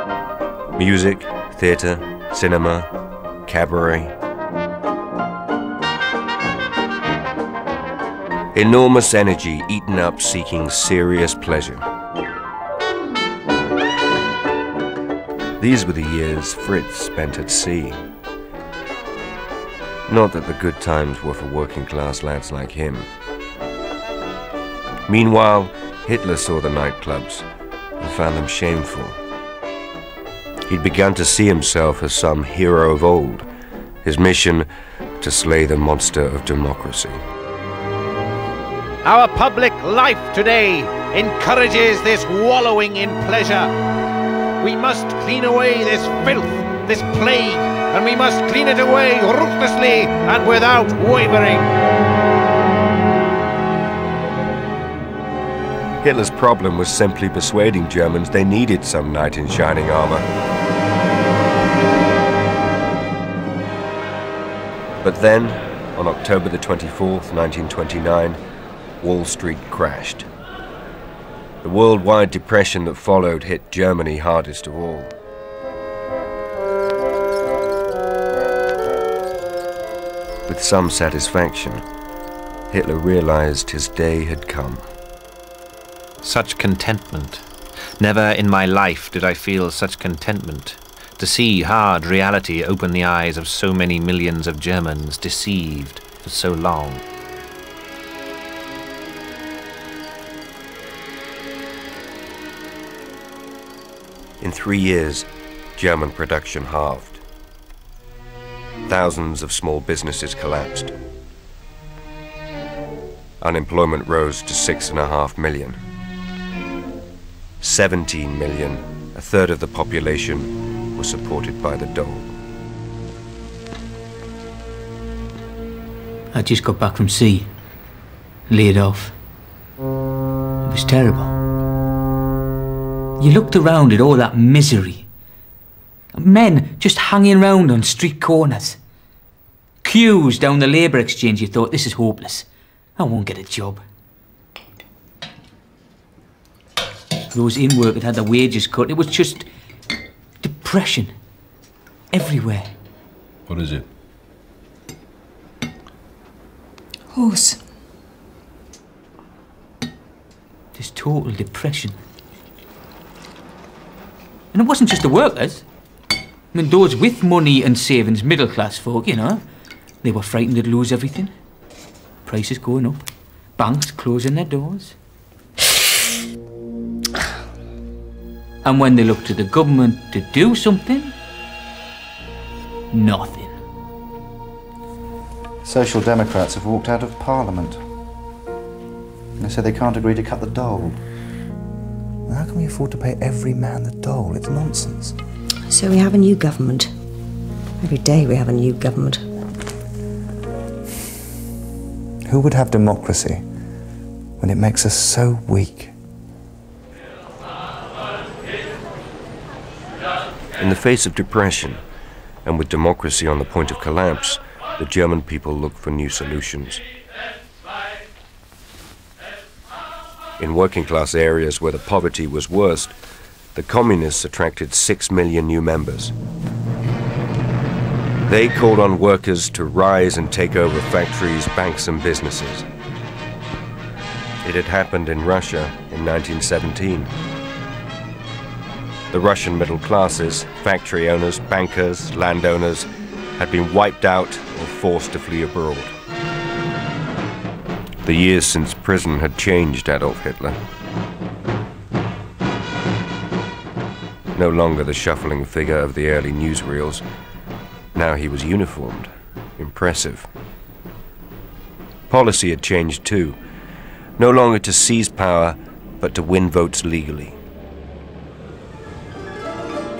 Music, theatre, cinema, cabaret. Enormous energy eaten up seeking serious pleasure. These were the years Fritz spent at sea. Not that the good times were for working class lads like him. Meanwhile, Hitler saw the nightclubs and found them shameful. He'd begun to see himself as some hero of old, his mission to slay the monster of democracy. Our public life today encourages this wallowing in pleasure. We must clean away this filth, this plague, and we must clean it away ruthlessly and without wavering. Hitler's problem was simply persuading Germans they needed some knight in shining armor. But then, on October the 24th, 1929, Wall Street crashed. The worldwide depression that followed hit Germany hardest of all. With some satisfaction, Hitler realized his day had come such contentment. Never in my life did I feel such contentment. To see hard reality open the eyes of so many millions of Germans deceived for so long. In three years, German production halved. Thousands of small businesses collapsed. Unemployment rose to six and a half million. 17 million, a third of the population, was supported by the dole. I just got back from sea, laid off. It was terrible. You looked around at all that misery. Men just hanging around on street corners. Queues down the labour exchange, you thought, this is hopeless. I won't get a job. those in work had had their wages cut. It was just depression everywhere. What is it? Horse. Just total depression. And it wasn't just the workers. I mean, those with money and savings, middle class folk, you know, they were frightened they'd lose everything. Prices going up, banks closing their doors. And when they look to the government to do something, nothing. Social Democrats have walked out of Parliament. They say they can't agree to cut the dole. How can we afford to pay every man the dole? It's nonsense. So we have a new government. Every day we have a new government. Who would have democracy when it makes us so weak? In the face of depression, and with democracy on the point of collapse, the German people look for new solutions. In working class areas where the poverty was worst, the communists attracted six million new members. They called on workers to rise and take over factories, banks, and businesses. It had happened in Russia in 1917 the Russian middle classes, factory owners, bankers, landowners, had been wiped out or forced to flee abroad. The years since prison had changed Adolf Hitler. No longer the shuffling figure of the early newsreels. Now he was uniformed, impressive. Policy had changed too. No longer to seize power, but to win votes legally.